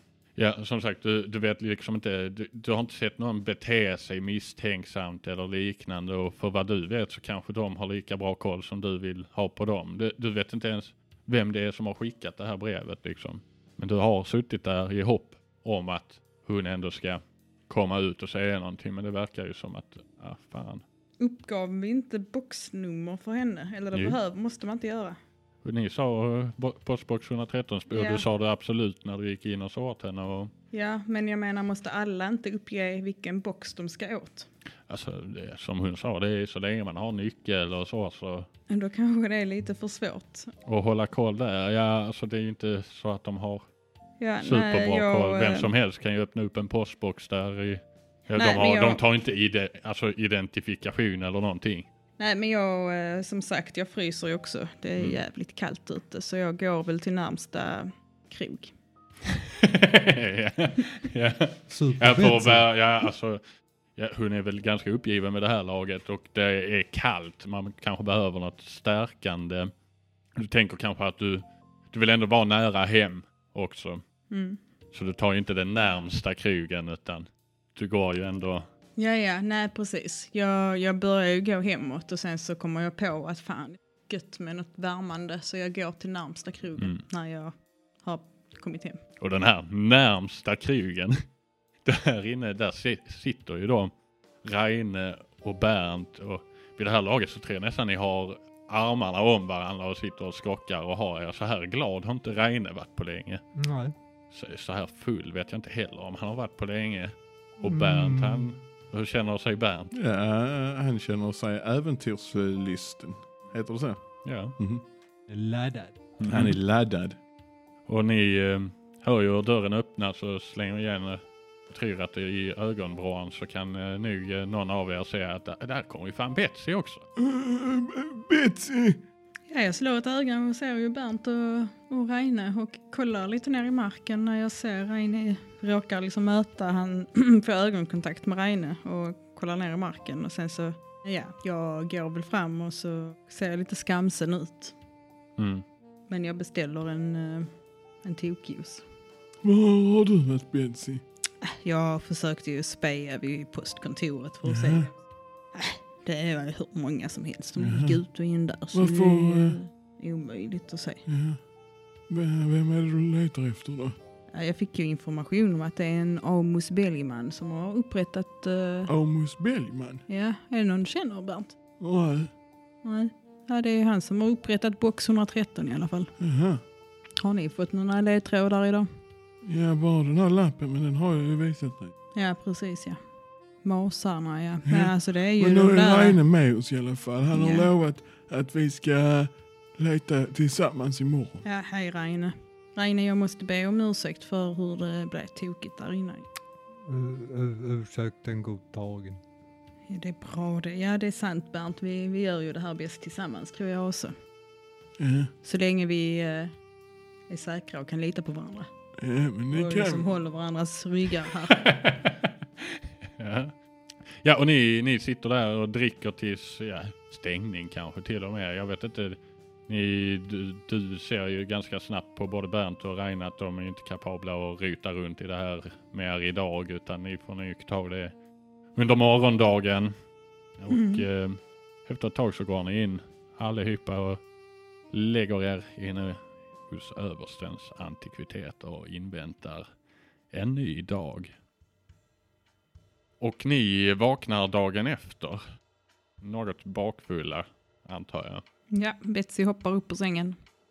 ja, som sagt, du, du vet liksom inte, du, du har inte sett någon bete sig misstänksamt eller liknande och för vad du vet så kanske de har lika bra koll som du vill ha på dem. Du, du vet inte ens vem det är som har skickat det här brevet liksom. Men du har suttit där i hopp om att hon ändå ska komma ut och säga någonting. Men det verkar ju som att, ah, fan. Uppgav vi inte boxnummer för henne? Eller det Jo. behöver, måste man inte göra. Ni sa eh, bo- postbox 113 och Ja. du sa det absolut när du gick in och sa åt henne och Ja, men jag menar måste alla inte uppge vilken box de ska åt? Alltså det, som hon sa, det är så länge man har nyckel och så, så Men Då kanske det är lite för svårt. och hålla koll där. Ja, alltså det är ju inte så att de har Ja, superbra koll. Vem eh, som helst kan ju öppna upp en postbox där i Ja, Nej, de, men har, jag- de tar inte ide, alltså identifikation eller någonting. Nej, men jag, eh, som sagt, jag fryser ju också. Det är Mm. jävligt kallt ute, så jag går väl till närmsta krog. ja, ja. Ja, för att Superspetsig. vara- ja, alltså, ja, hon är väl ganska uppgiven med det här laget och det är kallt. Man kanske behöver något stärkande. Du tänker kanske att du, du vill ändå vara nära hem också. Mm. Så du tar ju inte den närmsta krogen utan du går ju ändå. Ja, ja, nej precis. Jag, jag börjar ju gå hemåt och sen så kommer jag på att fan, gött med något värmande. Så jag går till närmsta krogen Mm. när jag har kommit hem. Och den här närmsta krogen. Där inne, där si- sitter ju då Reine och Bernt och vid det här laget så tror jag nästan ni har armarna om varandra och sitter och skakar och har er. Så här glad har inte Reine varit på länge. Nej. Så, så här full vet jag inte heller om han har varit på länge. Och Mm. Bernt han, hur känner sig Bernt? Ja, han känner sig äventyrslysten. Heter det så? Ja. Mhm. Laddad. Han är laddad. Och ni eh, hör ju hur dörren öppnas och slänger igen. eh, och tror att det är i ögonvrån så kan eh, nog eh, någon av er säga att där, där kommer ju fan Betsy också. Uh, Betsy! Ja, jag slår ett öga och ser ju Bernt och, och Reine och kollar lite ner i marken när jag ser Reine råkar liksom möta han, får ögonkontakt med Reine och kollar ner i marken och sen så, ja, jag går väl fram och så ser jag lite skamsen ut. Mm. Men jag beställer en, eh, en tokjuice. Var har du varit Betsy? Jag försökte ju speja vid postkontoret för att se. Jaha. Äh, Det var ju hur många som helst som gick Jaha. ut och in där. Så Varför, det är ju omöjligt att säga. Ja. Vem vem är det du letar efter då? Ja, Jag fick ju information om att det är en Amos Belgman som har upprättat... eh, Amos Bellman? Ja, är det någon du känner Bernt? Nej. Nej. Ja, det är han som har upprättat box 113 i alla fall. Jaha. Har ni fått några ledtrådar idag? Ja, bara den här lappen, men den har jag ju visat dig. Ja, precis ja. Masarna ja. Ja. Men alltså det är ju Men nu de är där... Reine med oss i alla fall. Han har Ja. lovat att vi ska leta tillsammans imorgon. Ja, hej Reine. Reine, jag måste be om ursäkt för hur det blev tokigt där inne. U- u- Ursäkten godtagen. Ja, det är bra det. Ja, det är sant Bernt. Vi, vi gör ju det här bäst tillsammans tror jag också. Ja, Så länge vi eh, är säkra och kan lita på varandra. ja men det och liksom kan vi. håller varandras ryggar här. ja. ja, och ni, ni sitter där och dricker tills ja, stängning kanske till och med. Jag vet inte. Ni, du, du ser ju ganska snabbt på både Bernt och Reine att de är inte kapabla att ryta runt i det här mer idag utan ni får nog ta det under morgondagen. Och eh, efter ett tag så går ni in allihopa och lägger er inne hos överstens antikviteter och inväntar en ny dag. Och ni vaknar dagen efter. Något bakfulla, antar jag. ja, Betsy hoppar upp ur sängen.